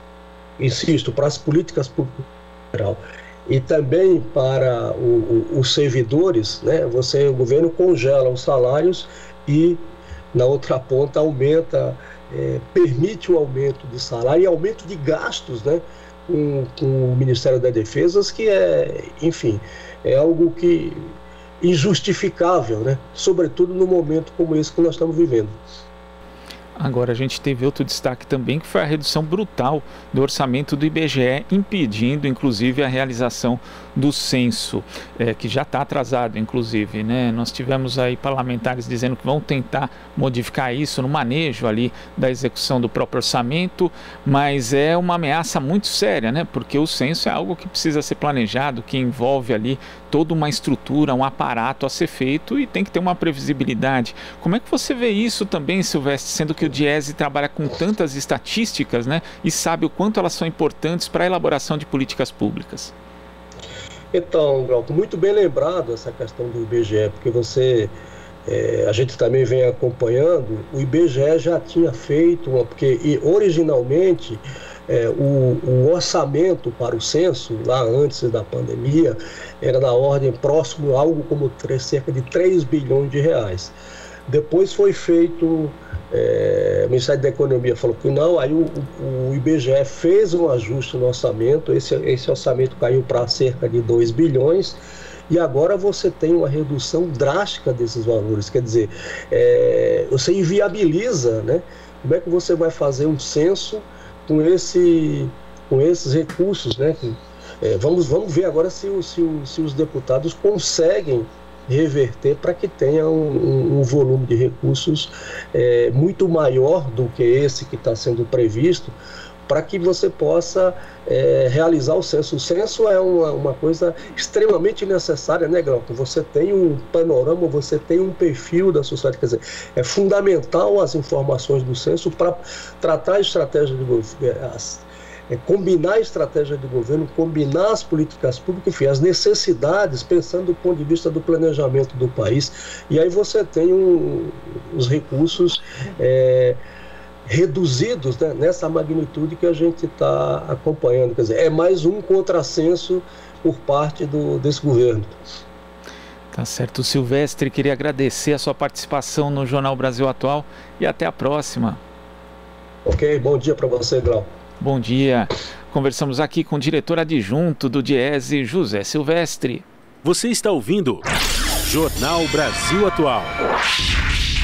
insisto, para as políticas públicas geral e também para o, o, os servidores, né, você, o governo congela os salários e na outra ponta aumenta, é, permite o aumento de salário e aumento de gastos, né? Com, com o Ministério da Defesa, que é, enfim, é algo que injustificável, né? Sobretudo no momento como esse que nós estamos vivendo. Agora a gente teve outro destaque também que foi a redução brutal do orçamento do IBGE, impedindo inclusive a realização do censo, é, que já está atrasado, inclusive. Né? Nós tivemos aí parlamentares dizendo que vão tentar modificar isso no manejo ali da execução do próprio orçamento, mas é uma ameaça muito séria, né? porque o censo é algo que precisa ser planejado, que envolve ali toda uma estrutura, um aparato a ser feito e tem que ter uma previsibilidade. Como é que você vê isso também, Silvestre, sendo que Diese trabalha com tantas estatísticas né, e sabe o quanto elas são importantes para a elaboração de políticas públicas? Então, Glauco, muito bem lembrado essa questão do IBGE, porque você, é, a gente também vem acompanhando, o IBGE já tinha feito, uma, porque originalmente é, o, o, orçamento para o censo, lá antes da pandemia, era da ordem próximo a algo como 3, cerca de 3 bilhões de reais. Depois foi feito, é, o Ministério da Economia falou que não, aí o, o, IBGE fez um ajuste no orçamento, esse, esse orçamento caiu para cerca de 2 bilhões, e agora você tem uma redução drástica desses valores, quer dizer, é, você inviabiliza, né? Como é que você vai fazer um censo com, esse, com esses recursos, né? É, vamos, vamos ver agora se, se, se os deputados conseguem reverter para que tenha um, um, volume de recursos é, muito maior do que esse que está sendo previsto para que você possa é, realizar o censo. O censo é uma, uma coisa extremamente necessária, né, Glauco? Você tem um panorama, você tem um perfil da sociedade, quer dizer, é fundamental as informações do censo para tratar a estratégia de governo é combinar a estratégia de governo, combinar as políticas públicas, enfim, as necessidades, pensando do ponto de vista do planejamento do país. E aí você tem um, os recursos é, reduzidos né, nessa magnitude que a gente está acompanhando. Quer dizer, é mais um contrassenso por parte do, desse governo. Tá certo, Silvestre. Queria agradecer a sua participação no Jornal Brasil Atual e até a próxima. Ok, bom dia para você, Glau. Bom dia. Conversamos aqui com o diretor adjunto do Diese, José Silvestre. Você está ouvindo Jornal Brasil Atual.